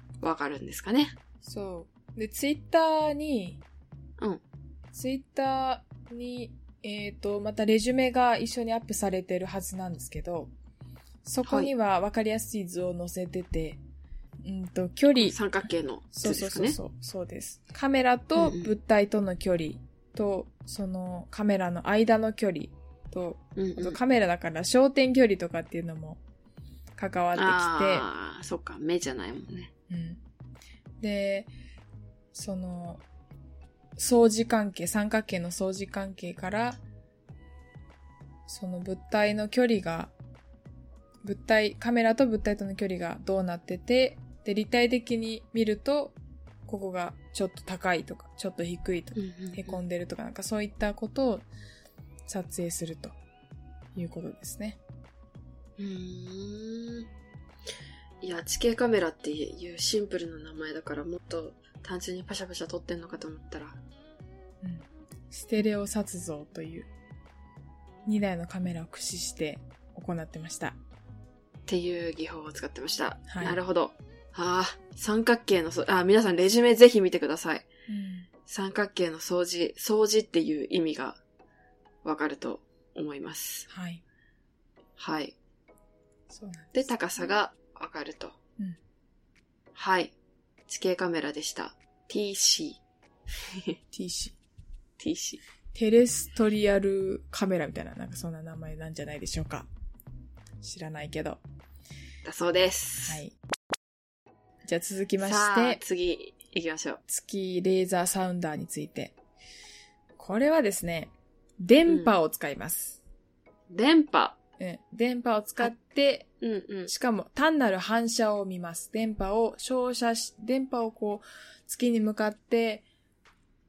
わかるんですかね。そう。でツイッターに、うん、ツイッターにえっ、とまたレジュメが一緒にアップされてるはずなんですけど、そこにはわかりやすい図を載せてて、うんと距離三角形の図そうでそすうかそうね。そう、そうです。カメラと物体との距離と、そのカメラの間の距離と、うんあうとんカメラだから焦点距離とかっていうのも関わっああ、そっか、目じゃないもんね。てきて、うん、で、その、相似関係、三角形の相似関係から、その物体の距離が、物体、カメラと物体との距離がどうなってて、で、立体的に見ると、ここがちょっと高いとか、ちょっと低いとか、へこんでるとか、なんかそういったことを撮影するということですね。うーん。いや、地形カメラっていうシンプルな名前だから、もっと単純にパシャパシャ撮ってんのかと思ったら、ステレオ撮像という2台のカメラを駆使して行ってました。っていう技法を使ってました。はいなるほど。ああ、三角形のそ、あー皆さんレジュメぜひ見てください。三角形の掃除、掃除っていう意味がわかると思います。はい。はい。そうなんでで、す。高さがわかると。うんはい。地形カメラでした。TC。 TC。 TC。テレストリアルカメラみたいな、なんかそんな名前なんじゃないでしょうか。知らないけど。だそうです。はい。じゃあ続きましさあて、次行きましょう。月レーザーサウンダーについて。これはですね、電波を使います。電波。うん、電波を使って、うんうん。しかも単なる反射を見ます。電波を照射し、電波をこう、月に向かって、